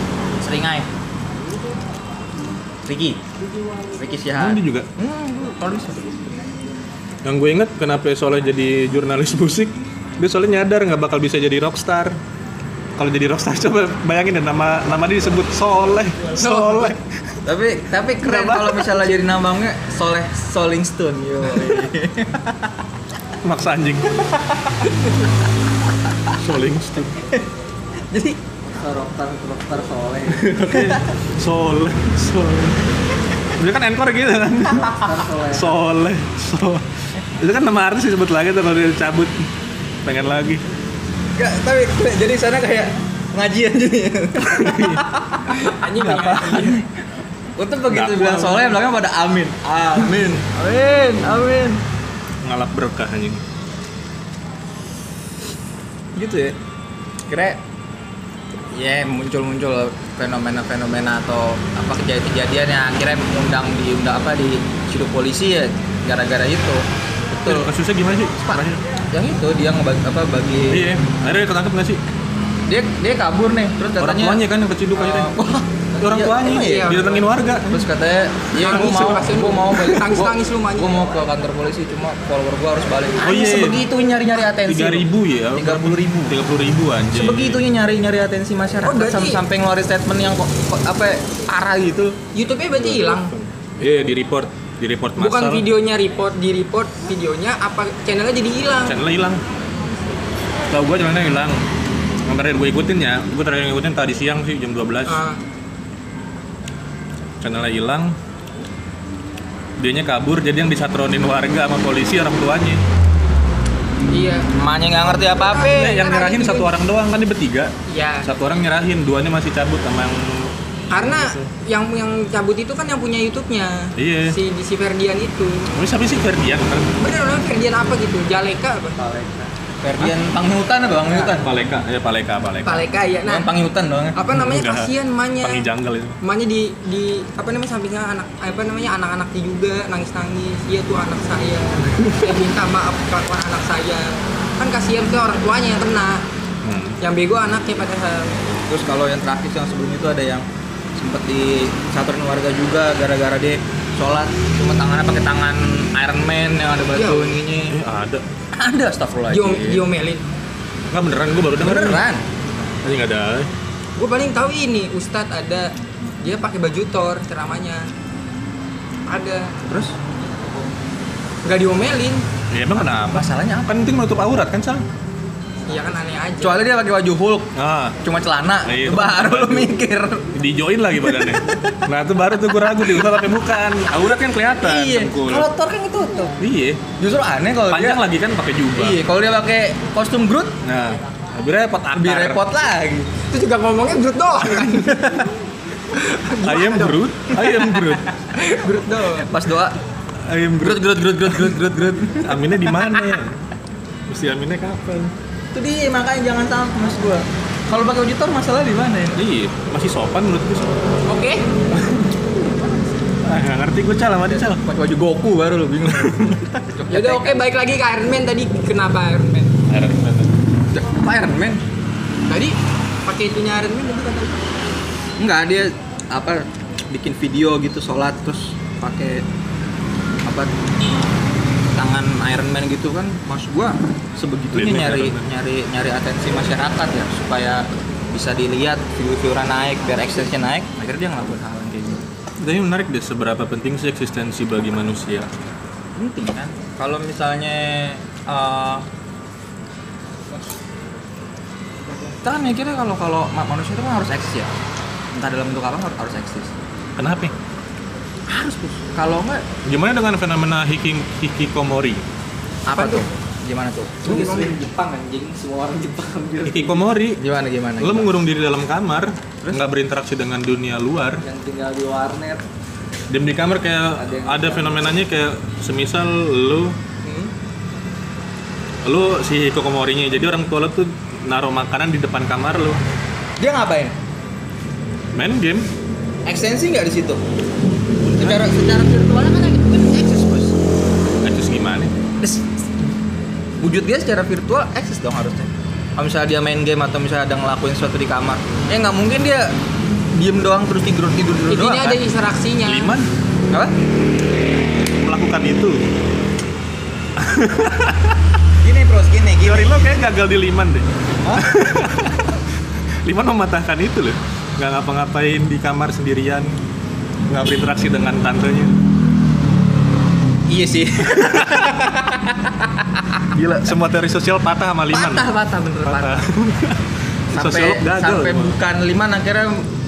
Seringai. Ricky. Ricky Emang Syahab. dia juga. Hmm, Rolling Stone. Yang gue inget kenapa Soleh jadi jurnalis musik, dia soalnya nyadar nggak bakal bisa jadi rockstar. Kalau jadi rockstar coba bayangin deh nama nama dia disebut Soleh, Soleh. Tapi tapi keren Kenapa? kalau misalnya jadi namanya Soleh Rolling Stone. Yo. maksa anjing Soling stick jadi dokter dokter soleh soleh soleh dia kan encore gitu kan dokter soleh soleh soleh itu kan nama artis disebut lagi tuh kalau dia cabut pengen lagi enggak tapi keren. jadi sana kayak ngajian jadi. Anjing apa? Untuk begitu Dakwah. bilang soleh belakang pada amin. Amin. amin amin ngalap berkah anjing gitu ya kira ya muncul-muncul fenomena-fenomena atau apa kejadian-kejadian yang akhirnya mengundang diundang apa di situ polisi ya gara-gara itu betul Eh, kasusnya gimana sih parahnya yang itu dia ngebagi apa bagi iya akhirnya ketangkep nggak sih dia dia kabur nih terus orang katanya tuanya kan yang keciduk eh, akhirnya wah, orang iya, tuanya emang iya. didatengin warga terus katanya iya gue Nangis mau lu pasti lu. gue mau balik Tangis- tangis lu, Manyu. gue mau ke kantor polisi cuma follower gue harus balik Oh, iya, Anjing, iya. sebegitu nyari-nyari atensi tiga ribu ya tiga puluh ribu ya. tiga puluh ribu anjing sebegitunya nyari nyari atensi masyarakat Oh, berarti- sam- sampai ngeluarin statement yang kok, kok apa ya, parah gitu YouTube-nya berarti hilang. iya di report di report massal Bukan videonya report, di report videonya apa channelnya jadi hilang. channelnya hilang tau gue channelnya hilang yang terakhir gue ikutin ya gue terakhir ngikutin tadi siang sih jam 12 Ah, channelnya hilang dianya kabur jadi yang disatronin warga sama polisi orang tuanya iya. emaknya nggak ngerti apa apa Eh, yang nyerahin satu orang doang kan dia bertiga Ya. satu orang nyerahin duanya masih cabut sama yang Karena yang yang cabut itu kan yang punya YouTube-nya. Iya. Si si Ferdian itu. ini siapa sih Ferdian kan Bener namanya Ferdian apa gitu? Jaleka apa? Paleka Ferdian Pangi Hutan apa Pangi Hutan? Paleka, ya Paleka, Paleka. Paleka ya. Nah, Bukan Pangi Hutan dong. apa namanya Enggak. kasihan emaknya. Pangi jungle itu. Emaknya di di apa namanya sampingnya anak apa namanya anak-anaknya juga nangis-nangis. Iya tuh anak saya. saya minta maaf kelakuan anak saya. Kan kasihan ke orang tuanya yang kena. Hmm. Yang bego anaknya padahal. Terus kalau yang terakhir yang sebelum itu ada yang sempat disaturin warga juga gara-gara dia sholat cuma tangannya pakai tangan Iron Man yang ada batu Iya. ininya. Eh, ada. Ada astagfirullah. Diom, diomelin. Enggak beneran, gue baru denger. Beneran. Ini enggak ada. Gue paling tahu ini Ustadz ada dia pakai baju tor ceramahnya. Ada. Terus Nggak diomelin. Ya emang kenapa? masalahnya apa? Kan penting menutup aurat kan, Sang? Iya kan aneh aja. Kecuali dia pakai baju Hulk, Ah, cuma celana, Nah, iya. baru lu mikir. dijoin lagi badannya. nah, itu baru tuh gue ragu di usaha tapi bukan. Aurat kan kelihatan, tengkul. Kalau Thor kan ketutup. Iya. Justru aneh kalau dia Panjang lagi kan pakai jubah. Iya, kalau dia pakai kostum Groot Nah, lebih repot akar. lebih repot lagi. itu juga ngomongnya brut doang kan. I am Groot. I am Groot. brut doang. Pas doa I am Groot. Groot Groot Groot Groot Groot Groot Groot. Aminnya di mana ya? Mesti aminnya kapan? Itu dia makanya jangan sama mas gua. Kalau pakai baju Thor masalah di mana ya? Iya, masih sopan menurut gue. Oke. Ah, nggak ngerti gue cal sama dia cal. Pakai baju Goku baru lu bingung. Ya udah oke baik lagi ke Iron Man tadi kenapa Iron Man? Pak Iron Man. Tadi pakai itunya Iron Man tadi kata lu. Enggak, dia apa bikin video gitu sholat terus pakai apa tangan Iron Man gitu kan mas gua sebegitunya Liriknya nyari Iron Man. nyari nyari atensi masyarakat ya supaya bisa dilihat view-view-nya naik biar extension naik akhirnya dia ngelakuin hal yang kayak gitu Tapi menarik deh seberapa penting sih eksistensi bagi manusia. penting kan kalau misalnya eh kita kan mikirnya kalau kalau ma- manusia itu kan harus eksis ya entah dalam bentuk apa harus harus eksis Kenapa? harus Bos. kalau enggak Gimana dengan fenomena hiki hikikomori? apa Apa tuh gimana tuh Gitu Lu Lu ngomongin ngomongin Jepang kan, anjing, semua orang Jepang hampir Hikikomori, gimana gimana lo gimana? mengurung diri dalam kamar, nggak berinteraksi dengan dunia luar. yang tinggal di warnet. Diam di kamar kayak Ada yang- ada fenomenanya kayak semisal lo Hmm. lo si hikikomorinya. Jadi orang tua lo tuh naruh makanan di depan kamar lo. dia ngapain Main game. ekstensi nggak di situ secara secara virtualnya kan kan eksis bos Nah, terus gimana? Des. wujud dia secara virtual eksis dong harusnya kalau misalnya dia main game atau misalnya ada ngelakuin sesuatu di kamar ya nggak mungkin dia diem doang terus tidur tidur dulu doang Intinya ada kan? interaksinya. Liman apa melakukan itu. gini bro gini Teori lo kayak gagal di Liman deh. Liman mematahkan itu loh. Nggak ngapa-ngapain di kamar sendirian. Nggak berinteraksi dengan tantenya. iya sih Gila, semua teori sosial patah sama Liman. patah patah bener patah, Patah. sampai Sosiolog gagal. sampai Liman. bukan liman akhirnya